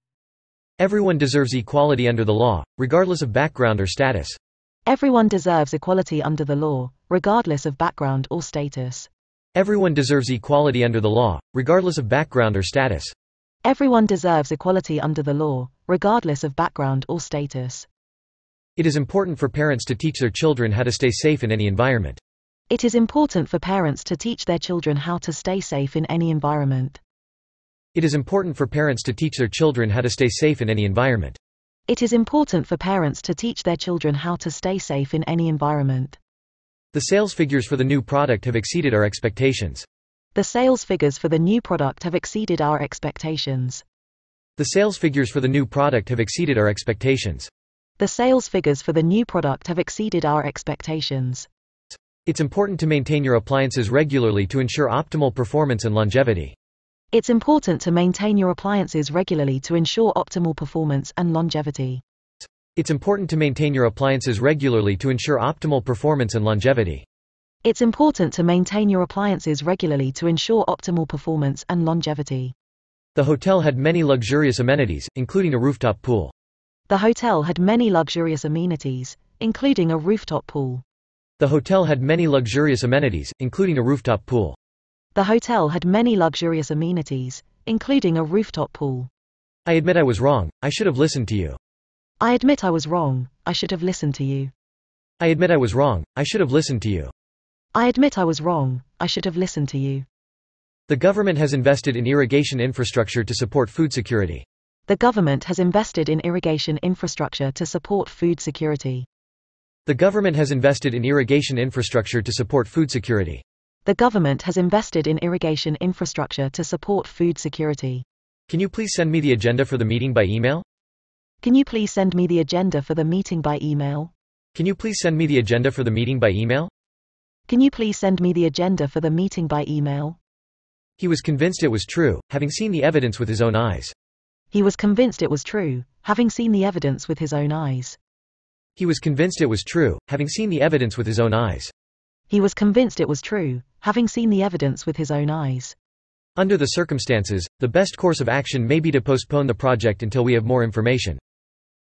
Everyone deserves equality under the law, regardless of background or status. Everyone deserves equality under the law, regardless of background or status. Everyone deserves equality under the law, regardless of background or status. Everyone deserves equality under the law, regardless of background or status. It is important for parents to teach their children how to stay safe in any environment. It is important for parents to teach their children how to stay safe in any environment. It is important for parents to teach their children how to stay safe in any environment. It is important for parents to teach their children how to stay safe in any environment. The sales figures for the new product have exceeded our expectations. The sales figures for the new product have exceeded our expectations. The sales figures for the new product have exceeded our expectations. The sales figures for the new product have exceeded our expectations. It's important to maintain your appliances regularly to ensure optimal performance and longevity. It's important to maintain your appliances regularly to ensure optimal performance and longevity. It's important to maintain your appliances regularly to ensure optimal performance and longevity. It's important to maintain your appliances regularly to ensure optimal performance and longevity. The hotel had many luxurious amenities, including a rooftop pool. The hotel had many luxurious amenities, including a rooftop pool. The hotel had many luxurious amenities, including a rooftop pool. The hotel had many luxurious amenities, including a rooftop pool. I admit I was wrong, I should have listened to you. I admit I was wrong, I should have listened to you. I admit I was wrong, I should have listened to you. I admit I was wrong, I should have listened to you. The government has invested in irrigation infrastructure to support food security. The government has invested in irrigation infrastructure to support food security. The government has invested in irrigation infrastructure to support food security. The government has invested in irrigation infrastructure to support food security. Can you please send me the agenda for the meeting by email? Can you please send me the agenda for the meeting by email? Can you please send me the agenda for the meeting by email? Can you please send me the agenda for the meeting by email? He was convinced it was true, having seen the evidence with his own eyes. He was convinced it was true, having seen the evidence with his own eyes. He was convinced it was true, having seen the evidence with his own eyes. He was convinced it was true, having seen the evidence with his own eyes. Under the circumstances, the best course of action may be to postpone the project until we have more information.